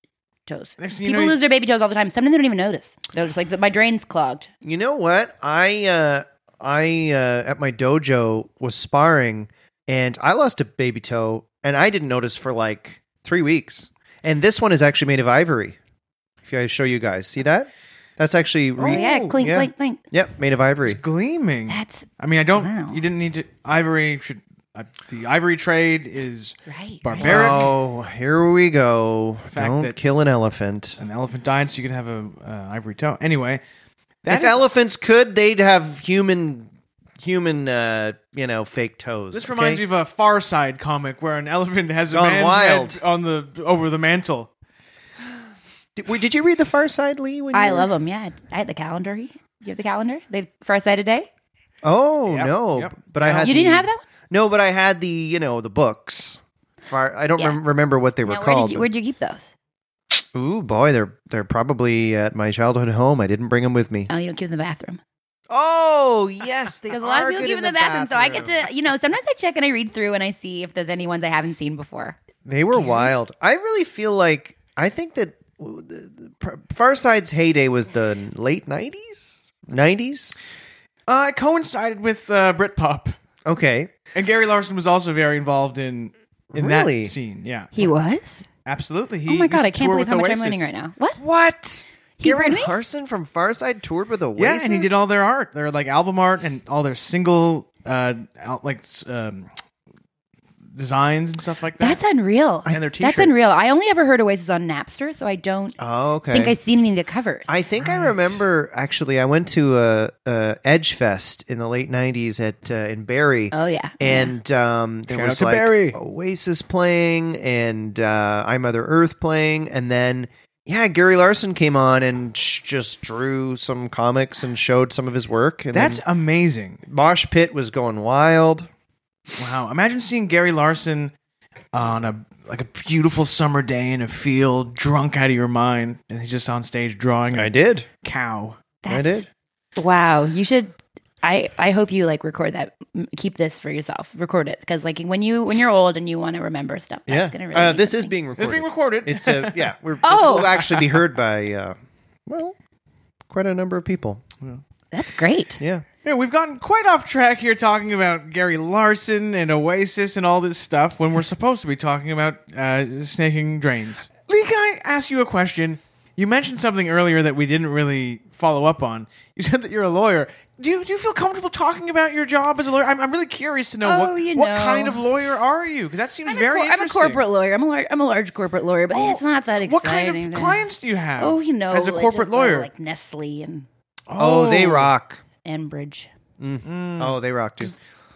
toes. Next thing you People know, you- lose their baby toes all the time. Sometimes they don't even notice. They're just like, my drain's clogged. You know what? I uh I uh at my dojo was sparring and I lost a baby toe and I didn't notice for like 3 weeks. And this one is actually made of ivory. If I show you guys, see that? That's actually Oh, re- yeah, Oh, clink, yeah. clink, clink. Yep, made of ivory. It's gleaming. That's I mean, I don't. Wow. You didn't need to. Ivory should. Uh, the ivory trade is right. Barbaric. Eric. Oh, here we go. fact Don't that- kill an elephant. an elephant died, so you could have a uh, ivory toe. Anyway, that if is- elephants could, they'd have human, human, uh, you know, fake toes. This reminds me of a Far Side comic where an elephant has a Gone man's wild. head on the over the mantle. Did, wait, did you read the Far Side, Lee? When I you were- love them. Yeah, I had the calendar. You have the calendar? The first side of day? Oh Yep, no, yep. but I had. You didn't the- have that one? No, but I had the you know the books. Far, I don't Yeah. rem- remember what they were Now, where called. did, you, where did you keep those? but- Ooh boy, they're they're probably at my childhood home. I didn't bring them with me. Oh, you don't keep them in the bathroom. Oh yes, they Because Uh, a lot of are people good keep them in the, bathroom, so I get to, you know, sometimes I check and I read through and I see if there's any ones I haven't seen before. They were Carrie. wild. I really feel like I think that w- the- the Par- Farside's heyday was the late nineties, nineties. Uh, it coincided with uh, Britpop, Okay, and Gary Larson was also very involved in in Really? that scene. Yeah, He was? absolutely. He, Oh my God, used to I can't E, tour believe with how much I'm Oasis. learning right now. What? what? He Gary really? Larson from Farside toured with Oasis. Yeah, and he did all their art, their like album art, and all their single uh, out, like s- um, designs and stuff like that. That's unreal. And their That's t-shirts. unreal. I only ever heard Oasis on Napster, so I don't Oh, okay. think I've seen any of the covers. I think Right. I remember actually. I went to a, a Edge Fest in the late '90s at uh, in Barrie, oh yeah. and um, there Shout out was to like Barry. Oasis playing and uh, I Mother Earth playing, and then yeah, Gary Larson came on and sh- just drew some comics and showed some of his work. And That's then amazing. Mosh Pit was going wild. Wow! Imagine seeing Gary Larson on a like a beautiful summer day in a field, drunk out of your mind, and he's just on stage drawing a I did, cow. I That's- did. Wow, you should. I I hope you like record that. M- Keep this for yourself. Record it because like when you when you're old and you want to remember stuff. That's yeah, gonna really uh, mean this is something. being It's recorded. being recorded. It's a yeah. We're Oh. this will actually be heard by uh, well, quite a number of people. that's great. Yeah. yeah, we've gotten quite off track here talking about Gary Larson and Oasis and all this stuff when we're supposed to be talking about uh, snaking drains. Lee, can I ask you a question? You mentioned something earlier that we didn't really follow up on. You said that you're a lawyer. Do you, do you feel comfortable talking about your job as a lawyer? I'm, I'm really curious to know Oh, what, you what know. kind of lawyer are you? Because that seems I'm, very a cor- I'm a interesting. corporate lawyer. I'm a large I'm a large corporate lawyer, but Oh, it's not that exciting. What kind of to- clients do you have? Oh, you know, as a like, corporate just kinda lawyer. like Nestle and Oh, they rock. Enbridge. Hmm. Oh, they rock too.